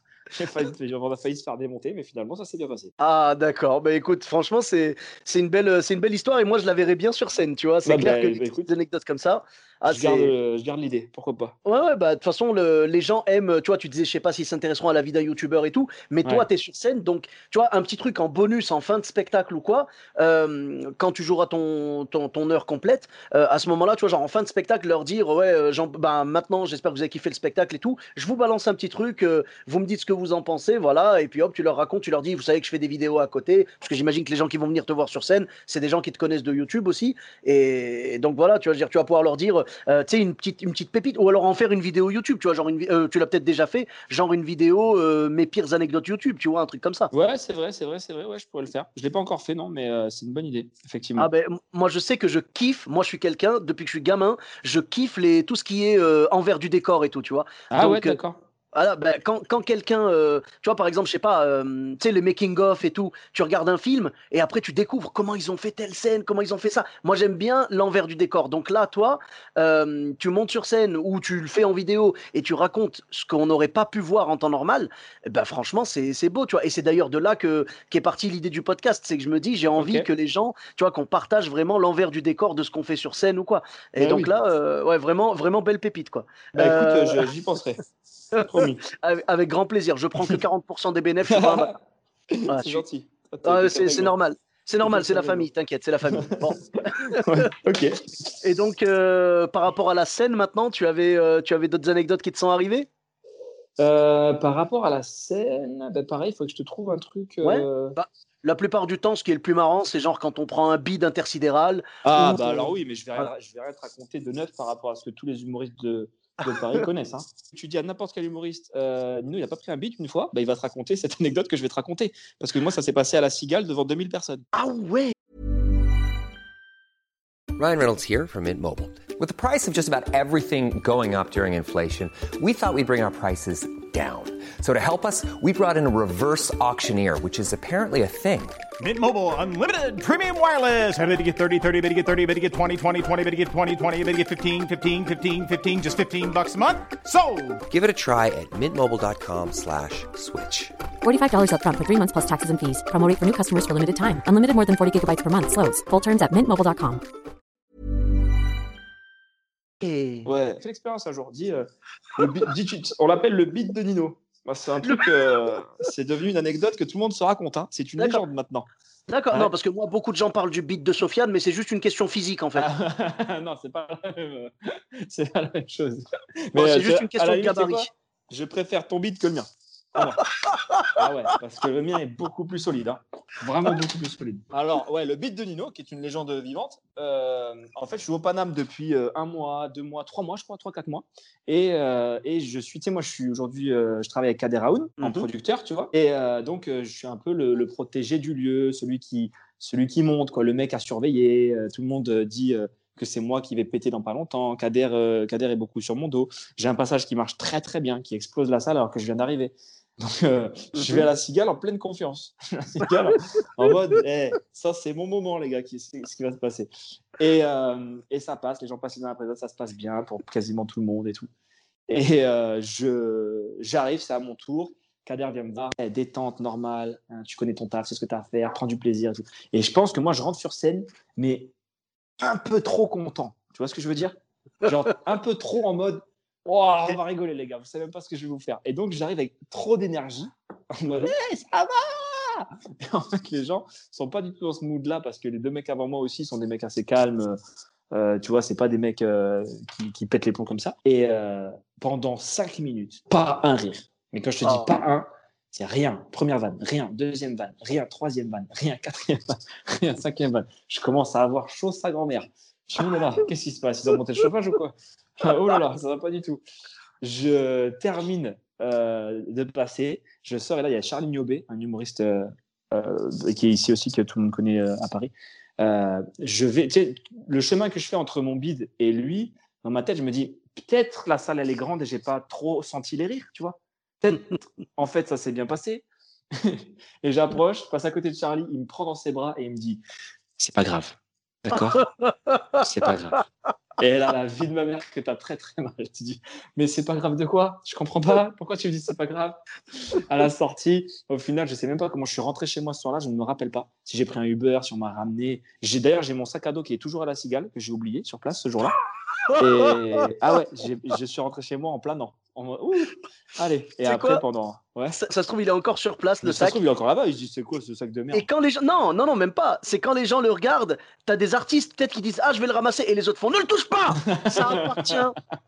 on a failli se faire démonter, mais finalement, ça s'est bien passé. Ah, d'accord. Bah écoute, franchement, c'est une, belle, une belle histoire et moi, je la verrais bien sur scène, tu vois. C'est clair bah, que bah, des anecdotes comme ça, ah, je, garde, je, garde, l'idée, pourquoi pas. Ouais, ouais, bah de toute façon, le, les gens aiment, tu vois, tu disais, je sais pas s'ils s'intéresseront à la vie d'un youtubeur et tout, mais toi, tu es sur scène, donc, tu vois, un petit truc en bonus, en fin de spectacle ou quoi, euh, quand tu joueras ton, ton, ton heure complète, euh, à ce moment-là, tu vois, genre en fin de spectacle, leur dire, ouais, euh, bah, maintenant, j'espère que vous avez kiffé le spectacle et tout, je vous balance un petit truc, vous me dites ce que vous en pensez, voilà, et puis hop, tu leur racontes, tu leur dis, vous savez que je fais des vidéos à côté, parce que j'imagine que les gens qui vont venir te voir sur scène, c'est des gens qui te connaissent de YouTube aussi, et, donc voilà, tu vas dire, tu vas pouvoir leur dire, tu sais, une petite une petite pépite, ou alors en faire une vidéo YouTube, tu vois, genre une, euh, tu l'as peut-être déjà fait, genre une vidéo euh, mes pires anecdotes YouTube, tu vois, un truc comme ça. Ouais, c'est vrai, c'est vrai, c'est vrai, ouais, je pourrais le faire. Je l'ai pas encore fait, non, mais euh, c'est une bonne idée, effectivement. Ah ben, moi je sais que je kiffe, moi je suis quelqu'un depuis que je suis gamin, je kiffe les tout ce qui est envers du décor et tout, tu vois. Ah ouais, d'accord. Ben, quand, quand quelqu'un, euh, tu vois, par exemple, je sais pas, euh, tu sais, le making-of et tout, tu regardes un film et après tu découvres comment ils ont fait telle scène, comment ils ont fait ça. Moi, j'aime bien l'envers du décor. Donc là, toi, euh, tu montes sur scène ou tu le fais en vidéo et tu racontes ce qu'on n'aurait pas pu voir en temps normal, eh ben franchement, c'est beau, tu vois. Et c'est d'ailleurs de là que qu'est partie l'idée du podcast. C'est que je me dis, j'ai envie que les gens, tu vois, qu'on partage vraiment l'envers du décor de ce qu'on fait sur scène ou quoi. Et ben donc là, ouais, vraiment, vraiment belle pépite, quoi. Bah, écoute, j'y penserai. avec, grand plaisir. Je prends que 40% des bénéfices. c'est gentil. Ah, c'est normal. C'est normal, c'est la famille, t'inquiète, c'est la famille. ok. Et donc, euh, par rapport à la scène maintenant, tu avais, euh, tu avais d'autres anecdotes qui te sont arrivées? Euh, Par rapport à la scène, ben pareil, il faut que je te trouve un truc. Bah, la plupart du temps, ce qui est le plus marrant, c'est genre quand on prend un bid intersidéral. Ah, bah alors oui, mais je vais, rien, je vais rien te raconter de neuf par rapport à ce que tous les humoristes de, de Paris connaissent. Hein. Tu dis à n'importe quel humoriste, euh, Nino, il n'a pas pris un beat une fois, bah, il va te raconter cette anecdote que je vais te raconter. Parce que moi, ça s'est passé à la Cigale devant 2000 personnes. Ah ouais Ryan Reynolds here from Mint Mobile. With the price of just about everything going up during inflation, we thought we'd bring our prices down. So to help us, we brought in a reverse auctioneer, which is apparently a thing. Mint Mobile unlimited premium wireless. Ready to get 30, 30, bit to get 30, bit to get 20, 20, 20, bit to get 20, 20, bit to get 15, 15, 15, 15 just 15 bucks a month. So, Give it a try at mintmobile.com/switch. slash $45 up front for 3 months plus taxes and fees. Promo rate for new customers for limited time. Unlimited more than 40 gigabytes per month slows. Full terms at mintmobile.com. Ouais, l'expérience un jour. Dis, euh, on l'appelle le beat de Nino. C'est un truc, euh, c'est devenu une anecdote que tout le monde se raconte. Hein. C'est une légende maintenant. D'accord, non, parce que moi, beaucoup de gens parlent du beat de Sofiane, mais c'est juste une question physique en fait. non, c'est pas, c'est pas la même chose. c'est euh, juste une question de gabarit. Je préfère ton beat que le mien. Ah ouais, parce que le mien est beaucoup plus solide. Hein. Vraiment beaucoup plus solide. Alors, ouais, le beat de Nino, qui est une légende vivante. Euh, en fait, je suis au Paname depuis euh, un mois, deux mois, trois mois, je crois, trois, quatre mois. Et, euh, et je suis, tu sais, moi, je suis aujourd'hui, je travaille avec Kader Raoun, en mhm. producteur, tu vois. Et donc, je suis un peu le, protégé du lieu, celui qui, celui qui monte, quoi, le mec à surveiller. tout le monde dit que c'est moi qui vais péter dans pas longtemps. Kader, Kader est beaucoup sur mon dos. J'ai un passage qui marche très très bien, qui explose la salle alors que je viens d'arriver. Donc, euh, je vais à la cigale en pleine confiance. la cigale en mode, hey, eh, ça, c'est mon moment, les gars, qui, ce qui va se passer. Et, euh, et ça passe, les gens passent les uns après les autres, ça se passe bien pour quasiment tout le monde et tout. Et euh, je, j'arrive, c'est à mon tour. Kader vient me voir, hey, détente, normale, hein, tu connais ton taf, c'est ce que tu as à faire, prends du plaisir et tout. Et je pense que moi, je rentre sur scène, mais un peu trop content. Tu vois ce que je veux dire? Genre, un peu trop en mode, On va rigoler, les gars. Vous savez même pas ce que je vais vous faire. Et donc, j'arrive avec trop d'énergie. En mode, ça va Et en fait, les gens sont pas du tout dans ce mood-là parce que les deux mecs avant moi aussi sont des mecs assez calmes. Euh, tu vois, c'est pas des mecs euh, qui, qui pètent les plombs comme ça. Et euh, pendant cinq minutes, pas un rire. Mais quand je te dis Oh. pas un, c'est rien. Première vanne, rien. Deuxième vanne, rien. Troisième vanne, rien. Quatrième vanne, rien. Cinquième vanne. Je commence à avoir chaud sa grand-mère. Je dis, oh là qu'est-ce qui se passe? Ils ont monté le chauffage ou quoi? Oh là là, ça va pas du tout. Je termine euh, de passer. Je sors et là, il y a Charlie Niobé, un humoriste euh, euh, qui est ici aussi, que tout le monde connaît à Paris. Je vais, le chemin que je fais entre mon bide et lui, dans ma tête, je me dis peut-être la salle elle est grande et j'ai pas trop senti les rires, tu vois. En fait, ça s'est bien passé. et j'approche, passe à côté de Charlie, il me prend dans ses bras et il me dit c'est pas grave, d'accord? C'est pas grave. Et là, la vie de ma mère que t'as très très mal. Te dis, mais c'est pas grave de quoi? Je comprends pas. Pourquoi tu me dis c'est pas grave? À la sortie, au final, je sais même pas comment je suis rentré chez moi ce soir-là. Je ne me rappelle pas si j'ai pris un Uber, si on m'a ramené. J'ai d'ailleurs j'ai mon sac à dos qui est toujours à la cigale que j'ai oublié sur place ce jour-là. Et ah ouais, je suis rentré chez moi en planant. En Ouh, allez. Et après pendant, ouais. Ça, ça se trouve, il est encore sur place, le Mais ça se sac. trouve, il est encore là-bas. Il se dit c'est quoi ce sac de merde? Et quand les gens. Non, non, non, même pas. C'est quand les gens le regardent, t'as des artistes peut-être qui disent Ah, je vais le ramasser. Et les autres font Ne le touche pas Ça appartient